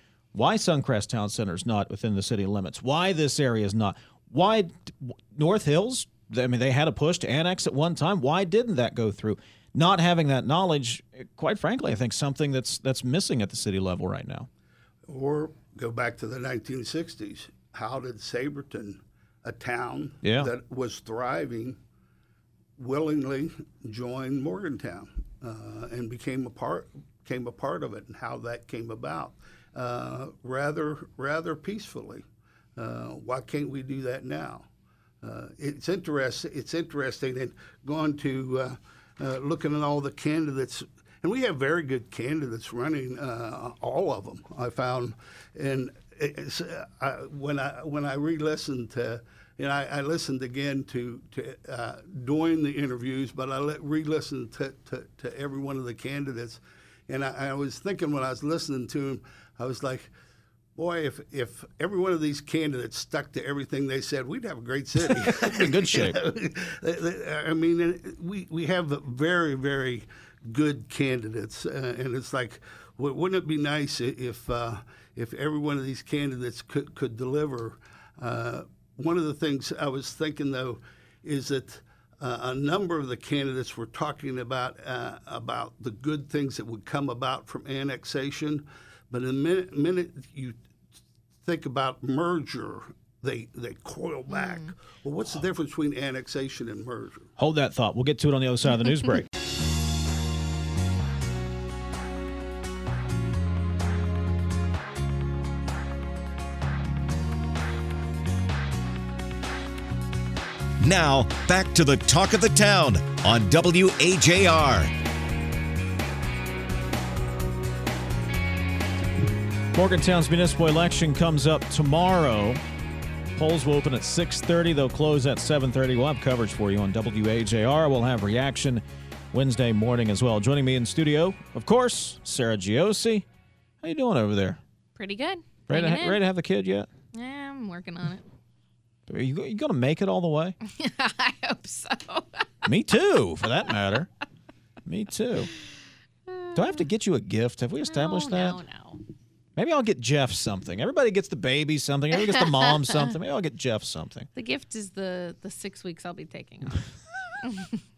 why Suncrest Town Center is not within the city limits, why this area is not, why North Hills, I mean, they had a push to annex at one time. Why didn't that go through? Not having that knowledge, quite frankly, I think something that's that's missing at the city level right now. Or go back to the 1960s. How did Sabraton, a town yeah. that was thriving, willingly join Morgantown uh, and became a part came a part of it, and how that came about? Uh, rather rather peacefully. Uh, why can't we do that now? Uh, it's interesting. It's interesting and going to uh, uh, looking at all the candidates, and we have very good candidates running. all of them, I found, and I, when I when I re-listened to and I, I, listened again to, to uh, doing the interviews, but I re-listened to, to, to, every one of the candidates, and I, I, was thinking when I was listening to them, I was like, boy, if if every one of these candidates stuck to everything they said, we'd have a great city. in good shape. I mean, we we have very very good candidates, uh, and it's like, wouldn't it be nice if uh, if every one of these candidates could could deliver? Uh, one of the things I was thinking though is that. Uh, a number of the candidates were talking about uh, about the good things that would come about from annexation, but the minute, minute you think about merger, they they coil back. Mm. Well, what's the difference between annexation and merger? Hold that thought. We'll get to it on the other side of the news break. Now, back to the talk of the town on WAJR. Morgantown's municipal election comes up tomorrow. Polls will open at 6:30. They'll close at 7:30. We'll have coverage for you on WAJR. We'll have reaction Wednesday morning as well. Joining me in studio, of course, Sarah Giosi. How you doing over there? Pretty good. Ready to, ha- ready to have the kid yet? Yeah, I'm working on it. Are you, you going to make it all the way? I hope so. Me too, for that matter. Me too. Do I have to get you a gift? Have we established no, that? No, no. Maybe I'll get Jeff something. Everybody gets the baby something. Everybody gets the mom something. Maybe I'll get Jeff something. The gift is the the six weeks I'll be taking off.